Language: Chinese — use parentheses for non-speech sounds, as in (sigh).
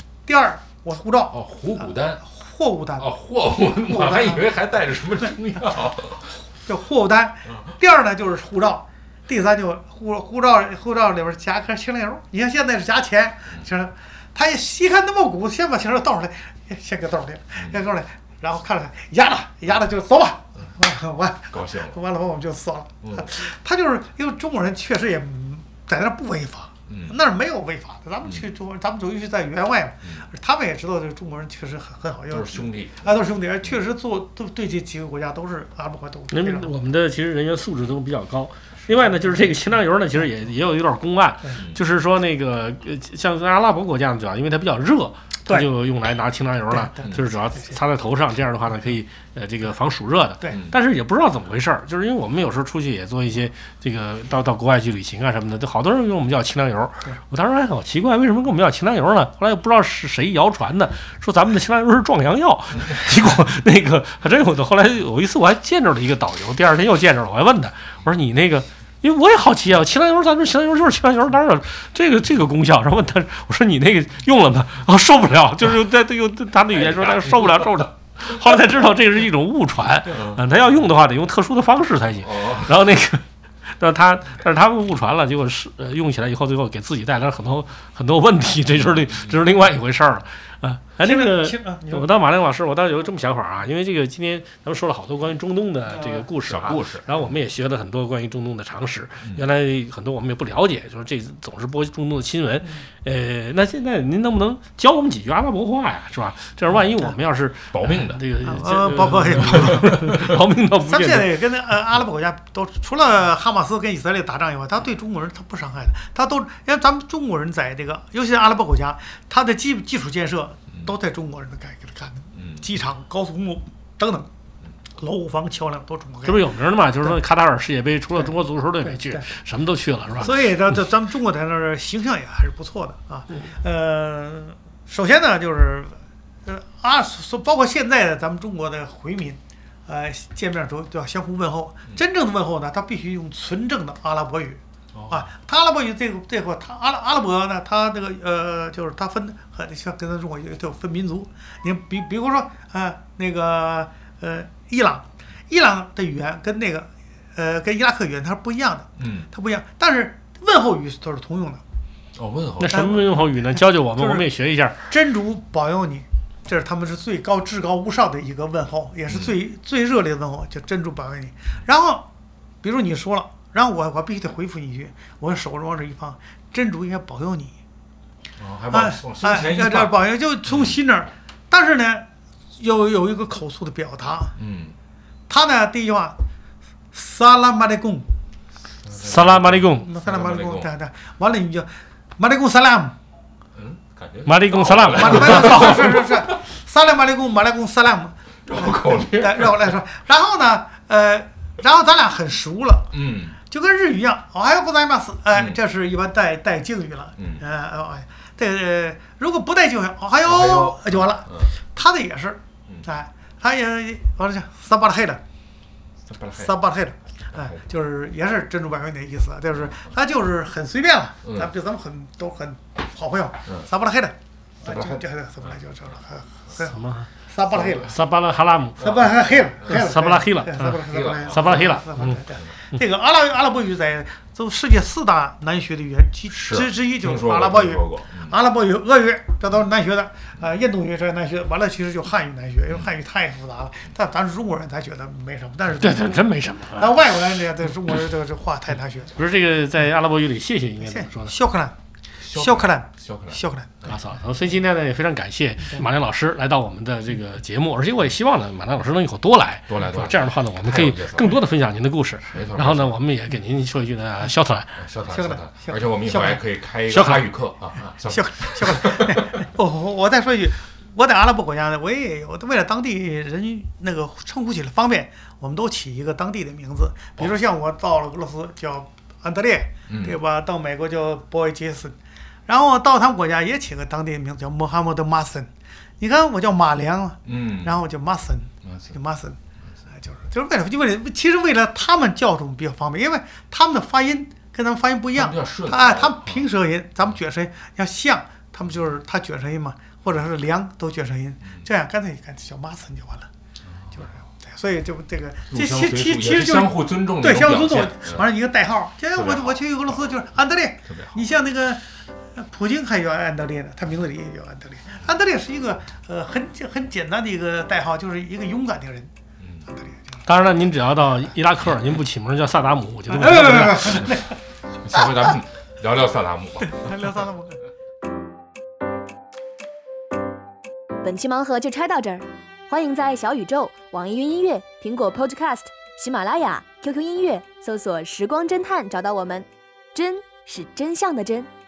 第二我护照哦，虎骨丹。货物单哦，货物，我还以为还带着什么中 (laughs) 药。这货物单，嗯第二呢就是护照，第三就是护护照护照里边夹一颗清凉油。你看现在是夹钱，嗯清凉，他一一看那么鼓，先把清凉油倒出来，先给倒出来，嗯先倒出来，然后看了看，压着压着就走吧，完完高兴嗯了，完了完我们就算了。嗯 (laughs) 他就是因为中国人确实也在那儿不违法，嗯那儿没有违法的。咱们去中国，咱们尤其是在员外嘛，他们也知道这个中国人确实很很好，因为嗯都是兄弟。啊，都是兄弟，而确实做都对这几个国家都是阿拉伯国家都那是非常好。我们的其实人员素质都比较高。另外呢，就是这个清凉油呢，其实也也有一点公案，就是说那个呃像阿拉伯国家呢，主要因为它比较热，它对就用来拿清凉油呢对，就是主要擦在头上，这样的话呢，可以呃这个防暑热的。对，但是也不知道怎么回事儿，就是因为我们有时候出去也做一些这个到到国外去旅行啊什么的，都好多人跟我们要清凉油对。我当时还好奇怪，为什么跟我们要清凉油呢？后来也不知道是谁谣传的，说咱们的清凉油是壮阳药。结果那个还真有的。后来有一次我还见着了一个导游，第二天又见着了，我还问他，我说你那个。因为我也好奇啊，清凉油，咱们清凉油就是清凉油，当然有这个这个功效。然后问他，我说你那个用了吗？啊，受不了，就是在又他那语言说他受不了，受不了。后来才知道这是一种误传，嗯嗯，他要用的话得用特殊的方式才行。哦， (laughs) 然后那个，但他但是他们误传了，结果是、呃、用起来以后，最后给自己带来了很多很多问题，这就是另这是另外一回事儿了。啊，哎，那个听啊，你说我倒马亮老师，我倒有这么想法啊，因为这个今天咱们说了好多关于中东的这个故事、啊，小故事嗯然后我们也学了很多关于中东的常识，原来很多我们也不了解，就是这总是播中东的新闻，嗯呃，那现在您能不能教我们几句阿拉伯话呀，是吧？这样万一我们要是嗯保命的呃这个呃啊这 (laughs) 包括 (laughs) 保命倒不咱见们现得在也跟那呃阿拉伯国家都除了哈马斯跟以色列打仗以外，他对中国人他不伤害的，他都因为咱们中国人在这个，尤其是阿拉伯国家，他的基基础建设嗯都在中国人的改革干的，嗯机场、高速公路等等，楼房桥梁都中国这不干的。是有名的嘛？就是说卡塔尔世界杯，除了中国足球队没去对对，什么都去了，是吧？所以咱咱咱们中国在那儿形象也还是不错的嗯啊。呃，首先呢就是，呃啊，说包括现在的咱们中国的回民，呃，见面的时候都要相互问候。嗯真正的问候呢，他必须用纯正的阿拉伯语。哦啊，他阿拉伯语这个这块，他阿拉阿拉伯呢，他这个呃，就是他分很像跟咱中国有有分民族。你比比如说呃那个呃伊朗，伊朗的语言跟那个呃跟伊拉克语言它是不一样的。嗯，它不一样，但是问候语都是通用的。哦，问候那什么用好语呢？教教我们，就是我们也学一下。真主保佑你，这是他们是最高至高无上的一个问候，也是最、嗯最热烈的问候，就真主保佑你。然后，比如你说了，然后我我必须得回复你一句，我手往这一放，真主也保佑你。哦还往哎往胸哎，前一要这放，嗯保佑就从心那儿，但是呢，有有一个口述的表达，嗯他呢第一句话，萨拉马雷贡，萨拉马利贡，萨拉马雷 Assalamualaikum 贡，对对，完了你就马雷贡萨拉姆，嗯，感觉马利贡萨拉姆，马马雷贡是是是，萨拉马雷贡马雷贡萨拉姆，绕口令，对，让我来说，然后呢，呃，然后咱俩很熟了。嗯就跟日语一样，我还要不在ます。哎，嗯这是一般带带敬语了。嗯呃，哦哎，这个呃如果不带敬语，哦还哦还有有就完了。嗯，他的也是嗯，哎，他也完了就萨巴拉黑了，萨巴拉黑了。嗯哎，就是也是珍珠百味的意思，就是他就是很随便了，嗯咱们就咱们很都很好朋友嗯，萨巴拉黑的，啊萨巴拉黑就这萨巴拉就这了，很什很么萨巴拉黑了。萨巴拉哈拉姆，萨巴拉黑了，黑了，哎萨巴拉黑了对嗯萨巴拉黑了，萨巴拉黑了嗯萨巴拉黑了哎这个阿拉阿拉伯语在都世界四大难学的语言之是之之一，就听是说过阿拉伯语听、说过嗯阿拉伯语、俄语，这都是难学的。呃，印度语这也难学，完了其实就汉语难学，因为汉语太复杂了。但咱中国人才觉得没什么，但 (laughs) 是对对，真没什么。但啊外国人这这中国人这个这话太难学了。不是这个在阿拉伯语里谢谢应该怎谢么说呢？肖克兰，肖克兰，肖克兰，肖克兰，阿嫂，然后所以今天呢也非常感谢马亮老师来到我们的这个节目，而且我也希望呢马亮老师能以后多来，多来多来这样的话呢我们可以太有意思了更多的分享您的故事没错。然后呢我们也给您说一句呢，肖特兰，肖克兰，肖克肖克兰兰，肖而且我们以后肖克兰还可以开一个肖克阿兰语课啊啊，肖克肖克兰，肖克兰。 (laughs) 我我我再说一句，我在阿拉伯国家呢，我也有为了当地人那个称呼起来方便，我们都起一个当地的名字，哦比如说像我到了俄罗斯叫安德烈，嗯对吧？到美国叫 Boy Jason，然后到他们国家也起个当地的名字叫 Mohammed Mason。你看我叫马良啊，嗯，然后我叫 Mason，嗯是就 Mason，哎就是就是为了就为了其实为了他们叫这么比较方便，因为他们的发音跟咱们发音不一样他们比较，顺他哎口啊他们平舌音，咱们卷舌音要像，他们就是他卷舌音嘛，或者是梁都卷舌音，嗯这样干脆干脆叫 Mason 就完了，就是对，所以就这个互这相其哦随其俗也其实是就是相互尊重的对，一种相互尊重表现，完了一个代号。这特别我好我去俄罗斯就是安德烈特别好，你像那个呃普京还有安德烈呢，他名字里也有安德烈。安德烈是一个呃很很简单的一个代号，就是一个勇敢的人。嗯安德烈当然了，您只要到伊拉克，您不起名叫萨达姆，我觉得我们就哎别别能别让别嗯下回咱们聊聊萨达姆吧。别，聊萨达姆。本期盲盒就拆到这儿，欢迎在小宇宙、网易云音乐、苹果 Podcast、喜马拉雅、QQ 音乐搜索“时光侦探”找到我们。真是真相的真，